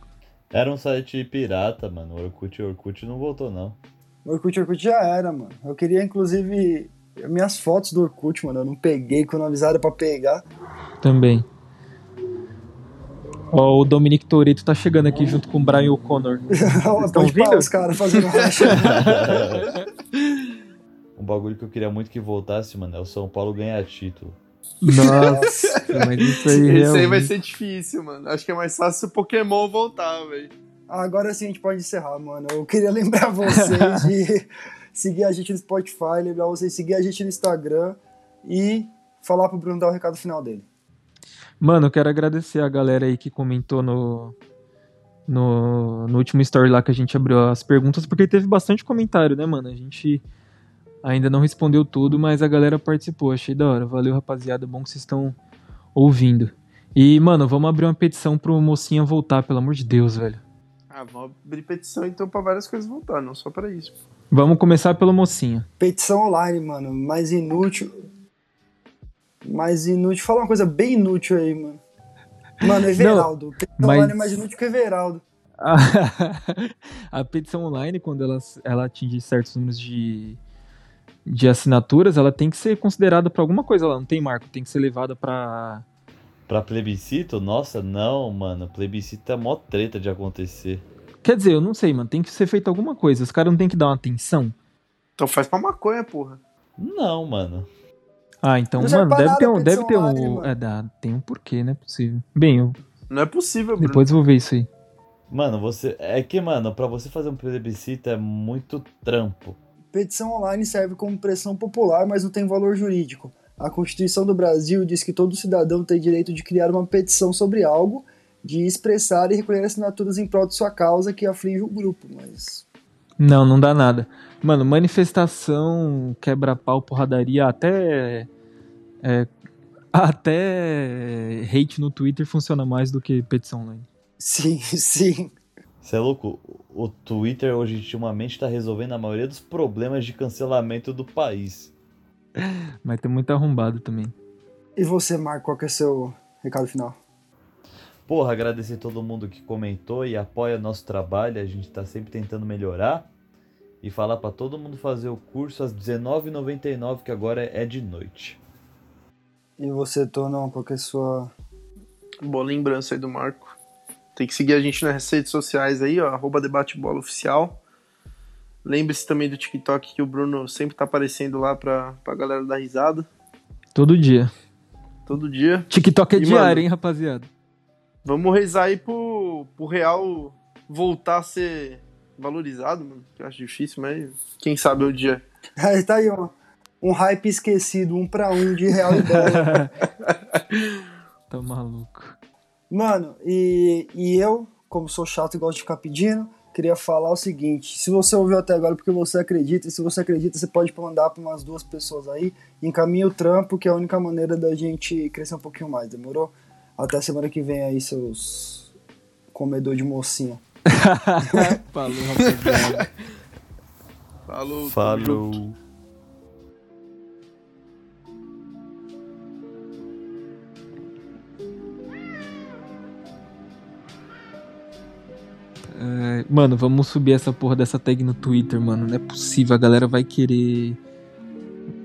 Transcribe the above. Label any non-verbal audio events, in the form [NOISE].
Era um site pirata, mano. Orkut, Orkut não voltou, não. O Orkut, Orkut já era, mano. Eu queria, inclusive, minhas fotos do Orkut, mano. Eu não peguei quando avisaram pra pegar. [LAUGHS] Também. Ó, o Dominic Toreto tá chegando aqui junto com o Brian O'Connor. estão Pode parar ouvindo? os caras fazendo racha. [LAUGHS] Um bagulho que eu queria muito que voltasse, mano, é o São Paulo ganhar título. Nossa, mas isso aí. [LAUGHS] Esse aí vai realmente- ser difícil, mano. Acho que é mais fácil se o Pokémon voltar, velho. Agora sim a gente pode encerrar, mano. Eu queria [LAUGHS] lembrar vocês de seguir a gente no Spotify, lembrar vocês de seguir a gente no Instagram e falar pro Bruno dar o recado final dele. Mano, eu quero agradecer a galera aí que comentou no, no, no último story lá que a gente abriu as perguntas, porque teve bastante comentário, né, mano? A gente ainda não respondeu tudo, mas a galera participou. Achei da hora. Valeu, rapaziada. Bom que vocês estão ouvindo. E, mano, vamos abrir uma petição pro Mocinha voltar, pelo amor de Deus, velho. Ah, vamos abrir petição então pra várias coisas voltar, não só pra isso. Vamos começar pelo Mocinha. Petição online, mano. Mais inútil. Mais inútil. Fala uma coisa bem inútil aí, mano. Mano, Everaldo. petição mas- online é mais inútil que Everaldo. [LAUGHS] a petição online, quando ela, ela atinge certos números de, de assinaturas, ela tem que ser considerada pra alguma coisa lá, não tem marco, tem que ser levada pra. Pra plebiscito? Nossa, não, mano. Plebiscito é mó treta de acontecer. Quer dizer, eu não sei, mano, tem que ser feita alguma coisa, os caras não tem que dar uma atenção. Então faz pra maconha, porra. Não, mano. Ah, então, Não serve mano, pra deve nada ter a um. Deve petição ter online, um mano. é, dá, tem um porquê, não é possível. Bem, eu Não é possível, Bruno. depois eu vou ver isso aí. Mano, você. É que, mano, pra você fazer um plebiscito é muito trampo. Petição online serve como pressão popular, mas não tem valor jurídico. A Constituição do Brasil diz que todo cidadão tem direito de criar uma petição sobre algo, de expressar e recolher assinaturas em prol de sua causa que aflige o grupo, mas. [LAUGHS] Não, não dá nada. Mano, manifestação, quebra-pau, porradaria, até. é, até hate no Twitter funciona mais do que petição online. Sim, sim. Você é louco? O Twitter hoje ultimamente tá resolvendo a maioria dos problemas de cancelamento do país. Mas tem muito arrombado também. E você, Marco, qual que é o seu recado final? Porra, agradecer todo mundo que comentou e apoia nosso trabalho. A gente tá sempre tentando melhorar. E falar pra todo mundo fazer o curso às R$19,99, que agora é de noite. E você, Tonão, qual que é a sua. Boa lembrança aí do Marco. Tem que seguir a gente nas redes sociais aí, ó, arroba debatebola oficial. Lembre-se também do TikTok que o Bruno sempre tá aparecendo lá pra, pra galera dar risada, Todo dia. todo dia. TikTok é E, diário, mano, hein, rapaziada? Vamos rezar aí pro, pro Real voltar a ser valorizado, mano. que Eu acho difícil, mas quem sabe o dia. [LAUGHS] Aí tá aí, ó. Um hype esquecido, um pra um de real e dólar. Tá [LAUGHS] maluco. Mano, e, e eu, como sou chato e gosto de ficar pedindo, queria falar o seguinte: se você ouviu até agora é porque você acredita, e se você acredita, você pode mandar para umas duas pessoas aí, encaminha o trampo, que é a única maneira da gente crescer um pouquinho mais, demorou? Até semana que vem aí, seus comedor de mocinha. Falou, rapaziada. Falou. tamo junto. Falou. É, Mano, vamos subir essa porra dessa tag no Twitter, mano. Não é possível, a galera vai querer.